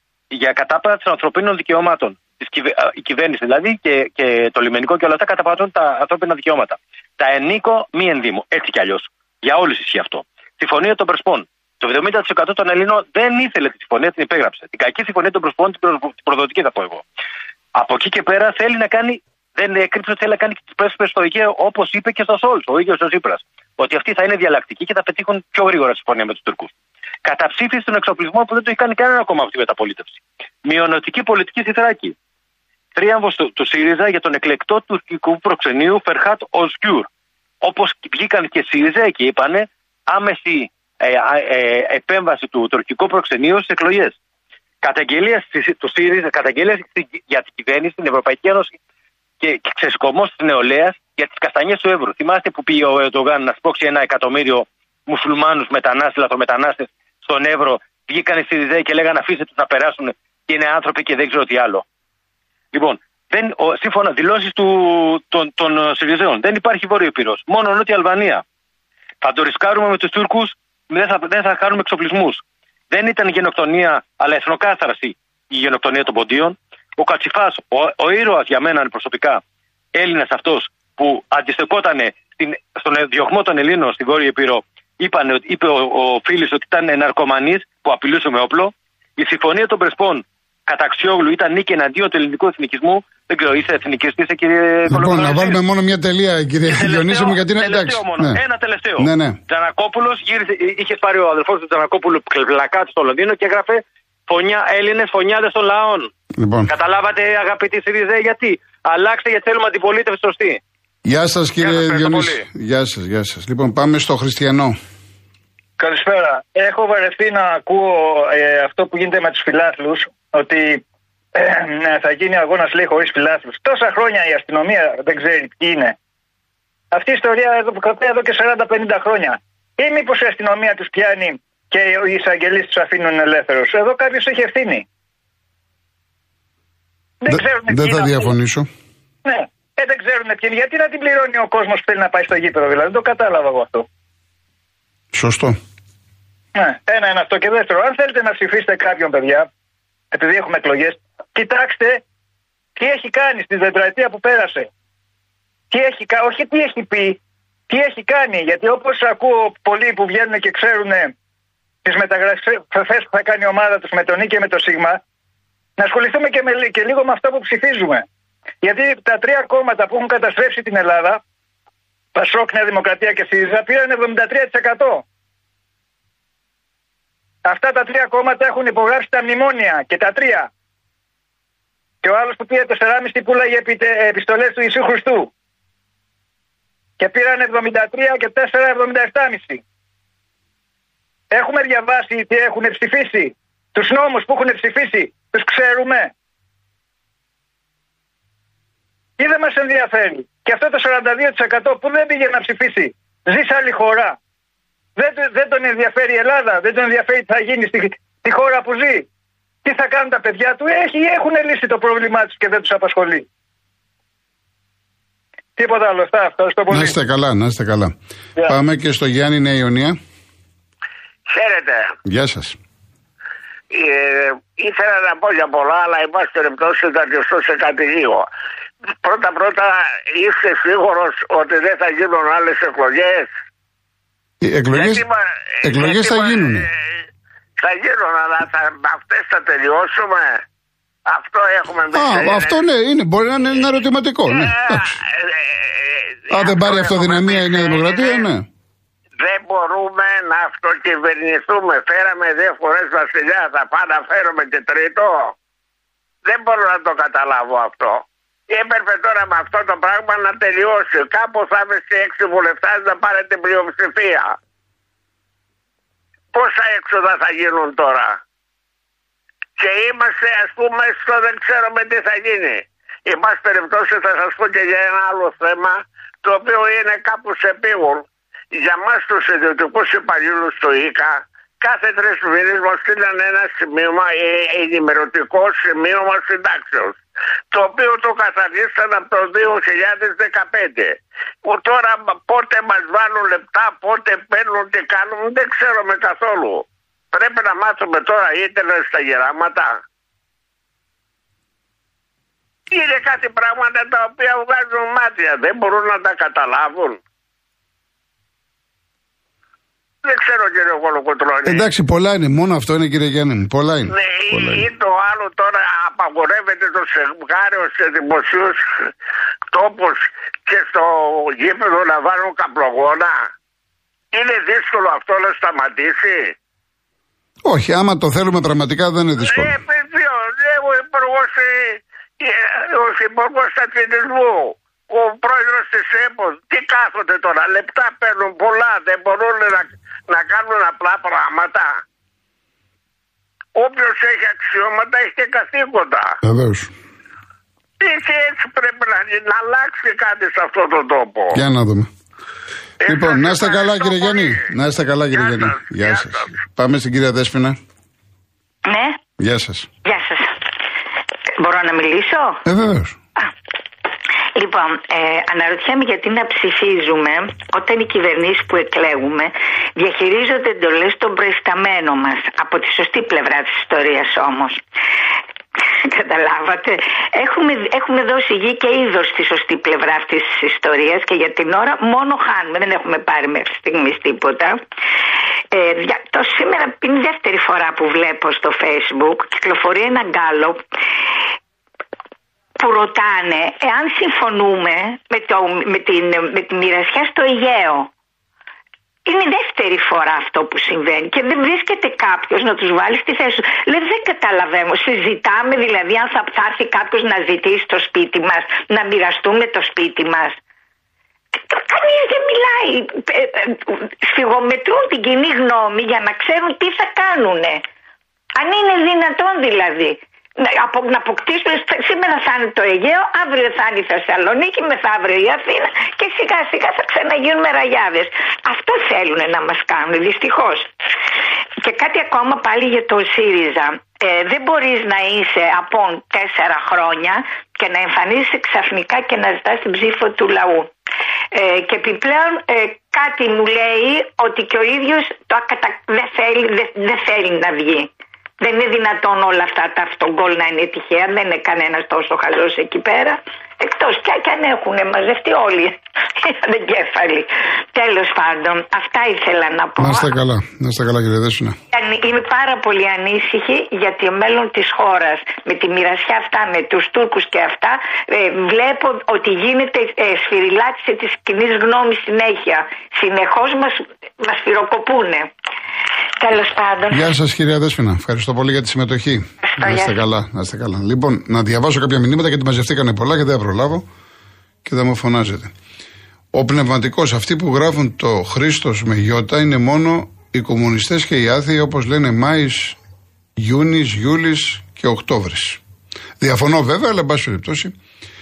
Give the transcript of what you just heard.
για κατάπαρα των ανθρωπίνων δικαιωμάτων. Η κυβέρνηση δηλαδή και, και το λιμενικό και όλα αυτά καταπατούν τα ανθρώπινα δικαιώματα. Τα ενίκο μη ενδύμου. Έτσι κι αλλιώς. Για όλους ισχύει αυτό. Συμφωνία των Πρεσπών. Το 70% των Ελλήνων δεν ήθελε τη συμφωνία, την υπέγραψε. Την κακή συμφωνία των Πρεσπών, την προδοτική θα πω εγώ. Από εκεί και πέρα θέλει να κάνει, δεν έκρυψε ότι θέλει να κάνει και τις πρέσπε στο ΙΚΕ όπως είπε και στο Σόλ, ο ίδιος ο Ζήπρα. Ότι αυτοί θα είναι διαλλακτικοί και θα πετύχουν πιο γρήγορα συμφωνία με τους Τουρκούς. Καταψήφιση των εξοπλισμών που δεν το έχει κάνει κανένα ακόμα αυτή η μεταπολίτευση. Μειονοτική πολιτική στη Θράκη. Τρίαμβος του, του ΣΥΡΙΖΑ για τον εκλεκτό τουρκικού προξενείου Φερχάτ Οσκιούρ. Όπως βγήκαν και ΣΥΡΙΖΑ και είπανε άμεση ε, ε, επέμβαση του τουρκικού προξενείου στις εκλογές. Καταγγελία του ΣΥΡΙΖΑ, καταγγελία για την κυβέρνηση στην Ευρωπαϊκή Ένωση και, και ξεσκομός της νεολαίας για τις καστανιές του Εύρου. Θυμάστε που πήγε ο Ερντογάν να σπρώξει ένα εκατομμύριο μουσουλμάνους μετανάστες, λαθρομετανάστες στον Εύρο, βγήκαν οι ΣΥΡΙΖΑ και λέγανε αφήστε τους να περάσουν και είναι άνθρωποι και δεν ξέρω τι άλλο. Λοιπόν, δεν, ο, σύμφωνα δηλώσεις των, των ΣΥΡΙΖΑών, δεν υπάρχει Βόρειο Πυρός. Μόνο Νότια Αλβανία. Θα το ρισκάρουμε με τους Τούρκους, δεν θα, δεν θα κάνουμε εξοπλισμούς. Δεν ήταν γενοκτονία, αλλά εθνοκάθαρση η γενοκτονία των ποντίων. Ο Κατσιφάς, ο, ο ήρωας για μένα προσωπικά, Έλληνας αυτός που αντιστεκόταν στον διωγμό των Ελλήνων στην Βόρεια Επίρο, είπε ο, ο Φίλη ότι ήταν ναρκωμανή που απειλούσε με όπλο. Η συμφωνία των Πρεσπών κατά Αξιόγλου ήταν νίκη εναντίον του ελληνικού εθνικισμού. Δεν ξέρω, είσαι εθνικιστή, κύριε Λοιπόν, να βάλουμε μόνο μια τελεία, κύριε Διονύση μου, γιατί είναι εντάξει. Μόνο. Ναι. Ένα τελευταίο. Ναι, ναι. Τζανακόπουλος είχε πάρει ο αδελφό του Τζανακόπουλου πλακάτι στο Λονδίνο και έγραφε Φωνιά Έλληνες, φωνιάδες των λαών. Λοιπόν. Καταλάβατε, αγαπητοί Σιριζέ, γιατί; Αλλάξτε γιατί θέλουμε αντιπολίτευση σωστή. Γεια σας, κύριε Διονύση. Γεια σας, γεια σας. Λοιπόν, πάμε στο Χριστιανό. Καλησπέρα. Έχω βαρεθεί να ακούω ε, αυτό που γίνεται με τους φιλάθλους, ότι ε, ναι, θα γίνει αγώνας λέει χωρίς φιλάθλους. Τόσα χρόνια η αστυνομία δεν ξέρει ποιοι είναι. Αυτή η ιστορία εδώ που κρατάει εδώ και 40-50 χρόνια. Ή μήπως η αστυνομία τους πιάνει και οι εισαγγελείς τους αφήνουν ελεύθερους. Εδώ κάποιος έχει ευθύνη. Δεν, ξέρουν δεν θα διαφωνήσω. Ναι, ε, δεν ξέρουν ποιοι Γιατί να την πληρώνει ο κόσμος που θέλει να πάει στο γήπεδο, δηλαδή. Δεν το κατάλαβα εγώ αυτό. Σωστό. Ναι, ένα είναι αυτό. Και δεύτερο, αν θέλετε να ψηφίσετε κάποιον, παιδιά, επειδή έχουμε εκλογές, κοιτάξτε τι έχει κάνει στη τετραετία που πέρασε. Τι έχει, όχι τι έχει πει, τι έχει κάνει. Γιατί όπως ακούω πολλοί που βγαίνουν και ξέρουν τις μεταγραφές που θα κάνει η ομάδα τους με τον Νίκη και με το Σίγμα, να ασχοληθούμε και, με, και λίγο με αυτό που ψηφίζουμε. Γιατί τα τρία κόμματα που έχουν καταστρέψει την Ελλάδα, Πασόκ, Νέα Δημοκρατία και ΣΥΡΙΖΑ, πήραν 73%. Αυτά τα τρία κόμματα έχουν υπογράψει τα μνημόνια και τα τρία. Και ο άλλος που πήρε 4,5 πουλάγε επιστολές του Ιησού Χριστού. Και πήραν 73 και 4, 77,5. Έχουμε διαβάσει τι έχουν ψηφίσει. Τους νόμους που έχουν ψηφίσει, τους ξέρουμε. Ή δεν μας ενδιαφέρει. Και αυτό το 42% που δεν πήγε να ψηφίσει, ζει σε άλλη χώρα. Δεν, δεν τον ενδιαφέρει η Ελλάδα, δεν τον ενδιαφέρει τι θα γίνει στη, στη χώρα που ζει. Τι θα κάνουν τα παιδιά του, Έχει, έχουν λύσει το πρόβλημά τους και δεν τους απασχολεί. Τίποτα άλλο. Αυτά, ευχαριστώ πολύ. Να είστε καλά, να είστε καλά. Πάμε και στο Γιάννη Νέα Ιωνία. Χαίρετε. Γεια σας. Ε, ήθελα να πω για πολλά, αλλά εν πάση περιπτώσει θα σε κάτι λίγο. Πρώτα πρώτα είστε σίγουρος ότι δεν θα γίνουν άλλες εκλογές; Οι εκλογές, εκλογές θα γίνουν. Ε, θα γίνουν, αλλά θα, αυτές θα τελειώσουμε. Αυτό έχουμε πει. Α, αυτό ναι, είναι, μπορεί να είναι ένα ερωτηματικό. Ναι, ε, ε, Αν δεν πάρει αυτοδυναμία η Νέα Δημοκρατία, ναι. Δεν μπορούμε να αυτοκυβερνηθούμε. Φέραμε δύο φορές βασιλιά, θα πάμε να φέρουμε και τρίτο. Δεν μπορώ να το καταλάβω αυτό. Έπρεπε τώρα με αυτό το πράγμα να τελειώσει. Κάπου θα είστε έξι βουλευτές να πάρετε πλειοψηφία. Πόσα έξοδα θα γίνουν τώρα; Και είμαστε ας πούμε στο δεν ξέρουμε τι θα γίνει. Εν πάση περιπτώσει θα σας πω και για ένα άλλο θέμα το οποίο είναι κάπου σε πήγον. Για μας τους ιδιωτικούς υπαλλήλους του ΙΚΑ κάθε τρει μήνε μα στείλαν ένα σημείωμα, ε, ενημερωτικό σημείωμα συντάξεως. Το οποίο το καθαρίσαν από το 2015. Που τώρα πότε μας βάλουν λεπτά, πότε παίρνουν και κάνουν, δεν ξέρουμε καθόλου. Πρέπει να μάθουμε τώρα ίντερνετ στα γεράματα. Είναι κάτι πράγματα τα οποία βγάζουν μάτια, δεν μπορούν να τα καταλάβουν. Δεν ξέρω κύριε Κολοκοτρώνη. Εντάξει, πολλά είναι. Μόνο αυτό είναι κύριε Γιάννη μου. Πολλά είναι. Ναι, πολλά ή, το άλλο τώρα απαγορεύεται το σεμγάριο σε δημοσίους τόπους και στο γήπεδο να βάλουν καπλογόνα. Είναι δύσκολο αυτό να σταματήσει; Όχι, άμα το θέλουμε πραγματικά δεν είναι δύσκολο. Ε, παιδί, ο υπουργός ε, ο υπουργός σταθμινισμού ο πρόεδρος της ΕΠΟ, τι κάθονται τώρα, λεπτά παίρνουν πολλά, δεν μπορούν να, να κάνουν απλά πράγματα. Όποιος έχει αξιώματα έχει και καθήκοντα. Βεβαίως. Και έτσι πρέπει να, να αλλάξει κάτι σε αυτόν τον τόπο. Για να δούμε. Ε, λοιπόν, να είστε καλά κύριε Γιάννη. Να είστε καλά κύριε Γιάννη. Γεια σας. Πάμε στην κυρία Δέσποινα. Ναι. Γεια σας. Γεια σας. Μπορώ να μιλήσω; Ε, βεβαίως. Λοιπόν, ε, αναρωτιέμαι γιατί να ψηφίζουμε όταν οι κυβερνήσεις που εκλέγουμε διαχειρίζονται εντολές των προϊσταμένων μας. Από τη σωστή πλευρά της ιστορίας όμως. Καταλάβατε. Έχουμε, έχουμε δώσει γη και είδος στη σωστή πλευρά αυτής της ιστορίας και για την ώρα μόνο χάνουμε. Δεν έχουμε πάρει μέχρι στιγμής τίποτα. Ε, το σήμερα είναι η δεύτερη φορά που βλέπω στο facebook κυκλοφορεί ένα γκάλο που ρωτάνε εάν συμφωνούμε με, το, με, την, με τη μοιρασιά στο Αιγαίο. Είναι η δεύτερη φορά αυτό που συμβαίνει και δεν βρίσκεται κάποιος να τους βάλει στη θέση τους. Λέει, δεν καταλαβαίνω. Συζητάμε δηλαδή αν θα, θα έρθει κάποιος να ζητήσει το σπίτι μας, να μοιραστούμε το σπίτι μας. Κανείς δεν μιλάει. Ε, ε, σφιγομετρούν την κοινή γνώμη για να ξέρουν τι θα κάνουν. Αν είναι δυνατόν δηλαδή. Από, να αποκτήσουν, σήμερα θα είναι το Αιγαίο, αύριο θα είναι η Θεσσαλονίκη, μεθαύριο η Αθήνα και σιγά σιγά θα ξαναγίνουμε ραγιάδες. Αυτό θέλουν να μας κάνουν, δυστυχώς. Και κάτι ακόμα πάλι για το ΣΥΡΙΖΑ. Ε, δεν μπορείς να είσαι από τέσσερα χρόνια και να εμφανίζεσαι ξαφνικά και να ζητάς την ψήφο του λαού. Ε, και επιπλέον ε, κάτι μου λέει ότι και ο ίδιος το ακατα... δεν, θέλει, δεν, θέλει να βγει. Δεν είναι δυνατόν όλα αυτά τα αυτογκόλ να είναι τυχαία. Δεν είναι κανένας τόσο χαζό εκεί πέρα. Εκτός κι αν έχουν μαζευτεί όλοι οι εγκέφαλοι. Τέλος πάντων, αυτά ήθελα να πω. Να είστε καλά, να είστε καλά κύριε Δέσουνα. Είμαι πάρα πολύ ανήσυχη για το μέλλον της χώρας. Με τη μοιρασιά αυτά, με τους Τούρκους και αυτά, ε, βλέπω ότι γίνεται ε, σφυριλάτηση της κοινής γνώμης συνέχεια. Συνεχώς μας μας φυροκοπούνε. Τέλος πάντων. Γεια σας, κυρία Δέσπινα. Ευχαριστώ πολύ για τη συμμετοχή. Να είστε καλά, να είστε καλά. Λοιπόν, να διαβάσω κάποια μηνύματα γιατί μαζευτήκανε πολλά και δεν θα προλάβω και δεν μου φωνάζετε. Ο πνευματικός, αυτοί που γράφουν το Χρήστος με γιώτα είναι μόνο οι κομμουνιστές και οι άθεοι όπως λένε Μάης, Ιούνι, Ιούλη και Οκτώβρης. Διαφωνώ βέβαια, αλλά εν πάση περιπτώσει